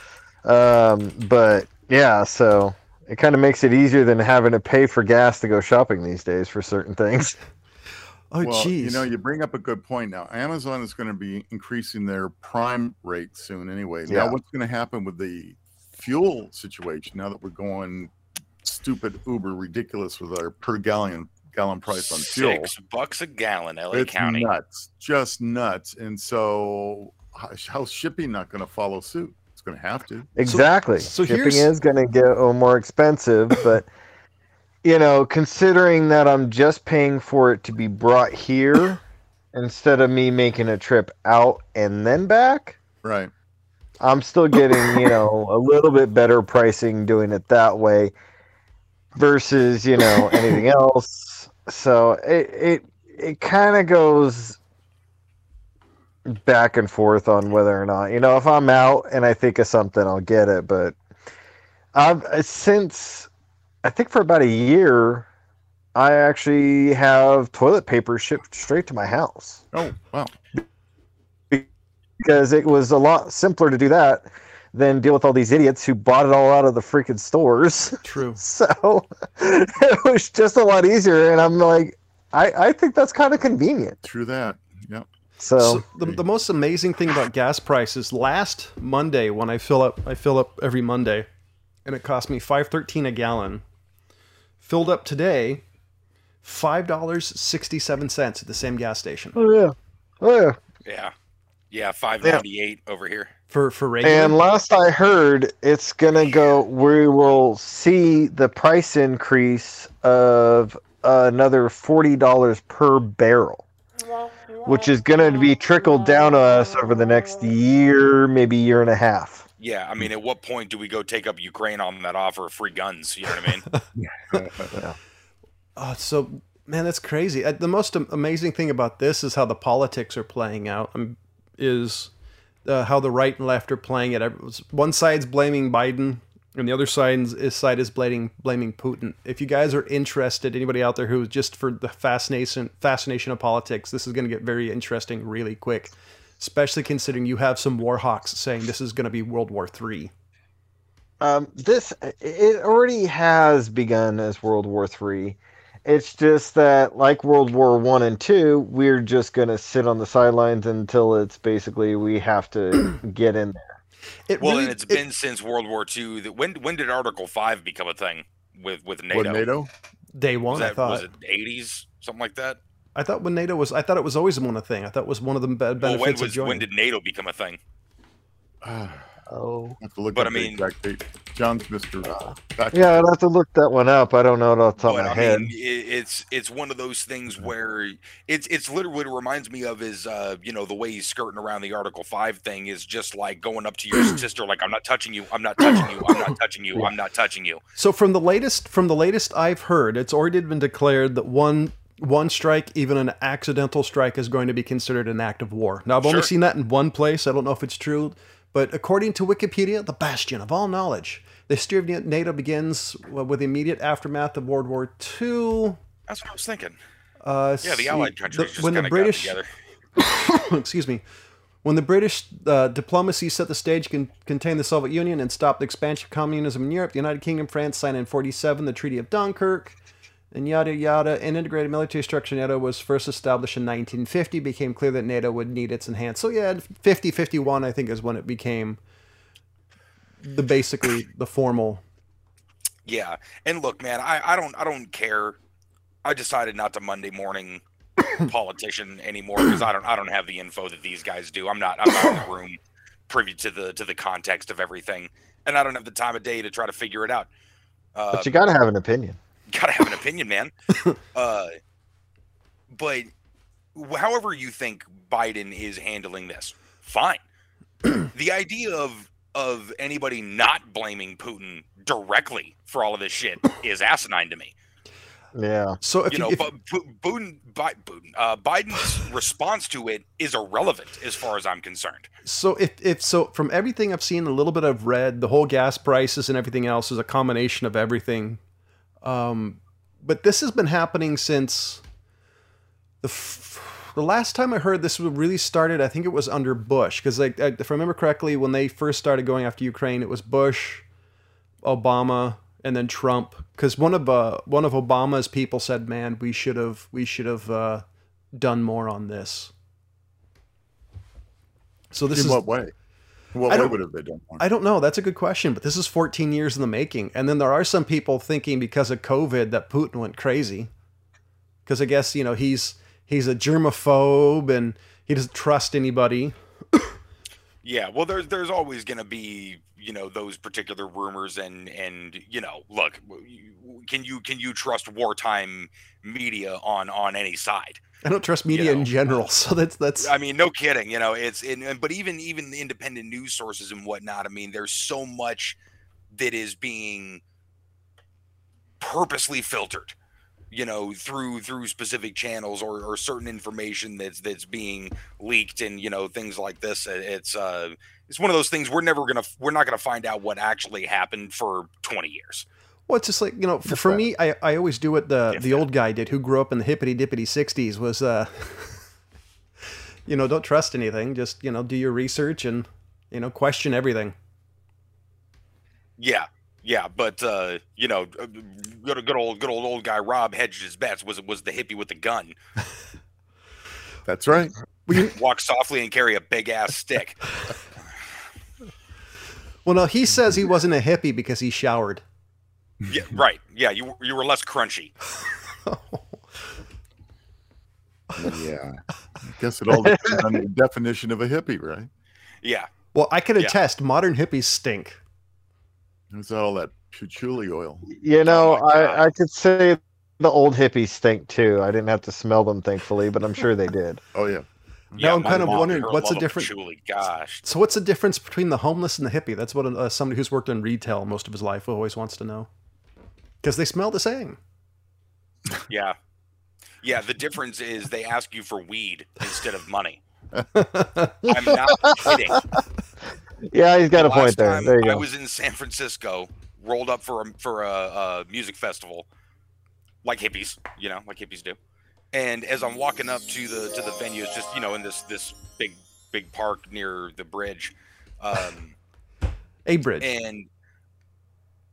Um, but yeah, so it kind of makes it easier than having to pay for gas to go shopping these days for certain things. Oh jeez. well, you know, you bring up a good point now. Amazon is going to be increasing their prime rate soon anyway. Yeah. Now, what's going to happen with the fuel situation now that we're going stupid, uber ridiculous with our per gallon gallon price on fuel? Six bucks a gallon, LA it's County. nuts, just nuts. And so, h- how's shipping not going to follow suit? It's going to have to. Exactly. so Shipping here's- is going to get oh, more expensive, but you know, considering that I'm just paying for it to be brought here instead of me making a trip out and then back, Right. I'm still getting, you know, a little bit better pricing doing it that way versus, you know, anything else. So it it it kind of goes back and forth on whether or not, you know, if I'm out and I think of something, I'll get it, but I've uh, since I think for about a year I actually have toilet paper shipped straight to my house Oh, wow. because it was a lot simpler to do that than deal with all these idiots who bought it all out of the freaking stores. True. So it was just a lot easier, and I'm like, I, I think that's kind of convenient. True that. Yep. So, So the, the most amazing thing about gas prices last Monday when I fill up I fill up every Monday and it cost me 513 a gallon filled up today $5.67 at the same gas station oh yeah, oh yeah. Yeah. Yeah, five ninety eight over here. for for regular And last I heard, it's gonna go. We will see the price increase of another forty dollars per barrel, which is gonna be trickled down to us over the next year, maybe year and a half. Yeah, I mean, at what point do we go take up Ukraine on that offer of free guns? You know what I mean? Oh, so man, that's crazy. Uh, The most am- amazing thing about this is how the politics are playing out. Um, is uh, how the right and left are playing it. Every- One side's blaming Biden, and the other side's is side is blaming blaming Putin. If you guys are interested, anybody out there who's just for the fascination fascination of politics, this is going to get very interesting really quick. Especially considering you have some war hawks saying this is going to be World War Three. Um, this it already has begun as World War Three, It's just that, like World War One and Two, we're just gonna sit on the sidelines until it's basically we have to get in there. It well, really- and it's it- been since World War II. That when when did Article Five become a thing with with NATO? What, NATO? day one. Was I that thought was it eighties something like that? I thought when NATO was I thought it was always one a thing. I thought it was one of the be- benefits Well, Oh, when of was joining. when did NATO become a thing? Ah, Oh. I have to look But up I the mean- uh, exact date. John's Mister. Yeah, I'd have to look that one up. I don't know it off the top of But, my I head. mean, i- it's it's one of those things where it's it's literally what it reminds me of is uh you know the way he's skirting around the Article Five thing is just like going up to your sister like I'm not touching you, I'm not touching you, I'm not touching you, I'm not touching you. So from the latest from the latest I've heard, it's already been declared that one one strike, even an accidental strike, is going to be considered an act of war. Now I've only Sure. seen that in one place. I don't know if it's true, but according to Wikipedia, the bastion of all knowledge, the history of NATO begins uh, with the immediate aftermath of World War II. That's what I was thinking. Uh, Yeah, the see, Allied the- countries just when kind the of British got together. excuse me, when the British uh, diplomacy set the stage to contain the Soviet Union and stop the expansion of communism in Europe, the United Kingdom, France signed in 47 the Treaty of Dunkirk, and yada yada. An integrated military structure in NATO was first established in 1950. Became clear that NATO would need its enhanced. So yeah, 50 51 I think is when it became the basically the formal. Yeah, and look, man, I, I don't I don't care. I decided not to Monday morning politician anymore because I don't I don't have the info that these guys do. I'm not I'm not in the room privy to the to the context of everything, and I don't have the time of day to try to figure it out. Uh, But you gotta have an opinion. gotta have an opinion, man. uh, but wh- however you think Biden is handling this, fine. the idea of of anybody not blaming Putin directly for all of this shit is asinine to me. Yeah. So if You you, know, if- but Pu- Putin, Bi- Putin, uh, Biden's response to it is irrelevant as far as I'm concerned. So if, if so, from everything I've seen, a little bit I've read, the whole gas prices and everything else is a combination of everything. Um, but this has been happening since the f- the last time I heard this was really started. I think it was under Bush because, like, I- if I remember correctly, when they first started going after Ukraine, it was Bush, Obama, and then Trump. Because one of uh, one of Obama's people said, "Man, we should have we should have uh, done more on this." So this in is what way? I What way don't- would have they done? more? I don't know. That's a good question, but this is 14 years in the making. And then there are some people thinking because of COVID that Putin went crazy. Because I guess you know he's he's a germaphobe and he doesn't trust anybody. Yeah, well, there's there's always going to be you know those particular rumors and and you know look, w- you- can you can you trust wartime media on on any side? I don't trust media know. in general. So that's that's I mean, no kidding, you know it's and, and but even even the independent news sources and whatnot. I mean, there's so much that is being purposely filtered, you know, through through specific channels or or certain information that's that's being leaked and you know things like this It- it's uh it's one of those things we're never gonna f- we're not gonna find out what actually happened for 20 years well, it's just like you know. For, Just for that. me, I, I always do what the Yeah. the old guy did, who grew up in the hippity dippity 60s, was uh, you know, don't trust anything. Just you know, do your research and you know, question everything. yeah yeah but uh you know uh, good, good old good old old guy rob hedged his bets was was the hippie with the gun That's right. walk softly and carry a big ass stick Well, no, he says he wasn't a hippie because he showered. yeah right yeah you were- you were less crunchy Oh. Yeah. I guess it all depends on the definition of a hippie, right? yeah Well, I can Yeah. attest modern hippies stink. It's all that patchouli oil. You know, Oh my God. I, I could say the old hippies stink too. I didn't have to smell them, thankfully, but I'm sure they did. Oh yeah. Now Yeah, I'm my kind of mom, wondering her what's the love of difference- patchouli, gosh So, what's the difference between the homeless and the hippie? That's what uh, somebody who's worked in retail most of his life always wants to know. Because they smell the same. yeah yeah the difference is they ask you for weed instead of money i'm not kidding Yeah, he's got a point Last there. time There you I go. was in San Francisco, rolled up for a for a, uh music festival, like hippies, you know, like hippies do. And as I'm walking up to the to the venue, it's just you know in this this big big park near the bridge, um, A bridge. and